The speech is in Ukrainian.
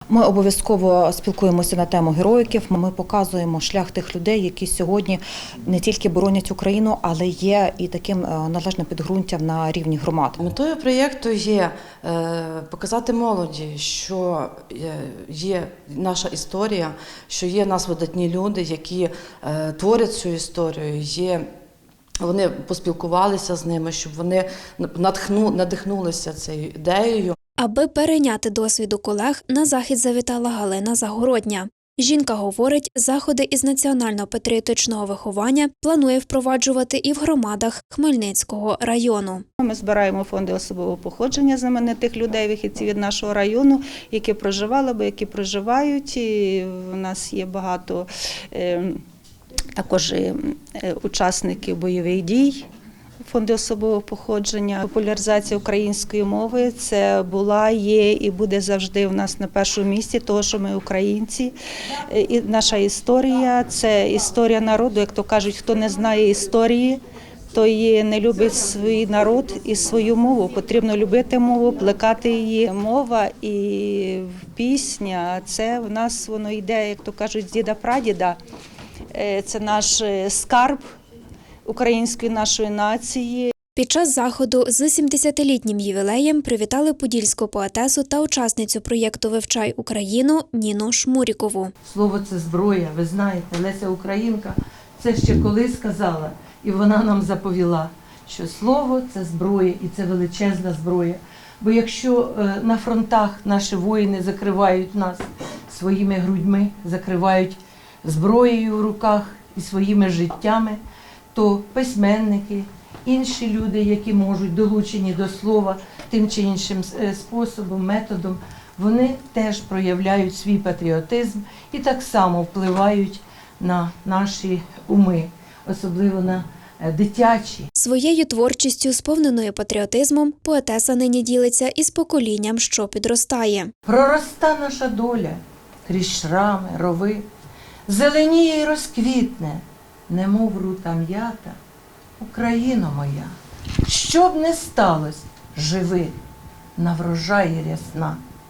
Ми обов'язково спілкуємося на тему героїків. Ми показуємо шлях тих людей, які сьогодні не тільки боронять Україну, але є і таким е, належним підґрунтям на рівні громад. Метою проєкту є е, показати молоді, що е, є наша історія, що є нас видатні люди, які творять цю історію. Є вони поспілкувалися з ними, щоб вони натхну, надихнулися цією ідеєю. Аби перейняти досвід у колег, на захід завітала Галина Загородня. Жінка говорить, заходи із національно-патріотичного виховання планує впроваджувати і в громадах Хмельницького району. Ми збираємо фонди особового походження знаменитих людей, вихідців від нашого району, які проживали або які проживають. І в нас є багато е, також е, е, учасників бойових дій. Фонди особового походження, популяризація української мови це була, є і буде завжди в нас на першому місці, тому що ми українці. Е, І наша історія це історія народу. Як то кажуть, хто не знає історії, той не любить свій народ і свою мову. Потрібно любити мову, плекати її. Мова і пісня це в нас воно йде, як то кажуть, з діда прадіда. Е, Це наш е, скарб української нашої нації. Під час заходу з 70-літнім ювілеєм привітали подільську поетесу та учасницю проєкту Вивчай Україну Ніну Шмурікову. Слово це зброя. Ви знаєте, Леся Українка це ще колись сказала, і вона нам заповіла, що слово це зброя, і це величезна зброя. Бо якщо е, на фронтах наші воїни закривають нас своїми грудьми, закривають зброєю в руках і своїми життями, то письменники, інші люди, які можуть долучені до слова тим чи іншим е, способом, методом, вони теж проявляють свій патріотизм і так само впливають на наші уми, особливо на е, дитячі. Своєю творчістю, сповненою патріотизмом, поетеса нині ділиться із поколінням, що підростає. Пророста наша доля крізь шрами, рови, зеленіє й розквітне, немов рута м'ята, Україно моя, що б не сталося, живи, на врожаї рясна,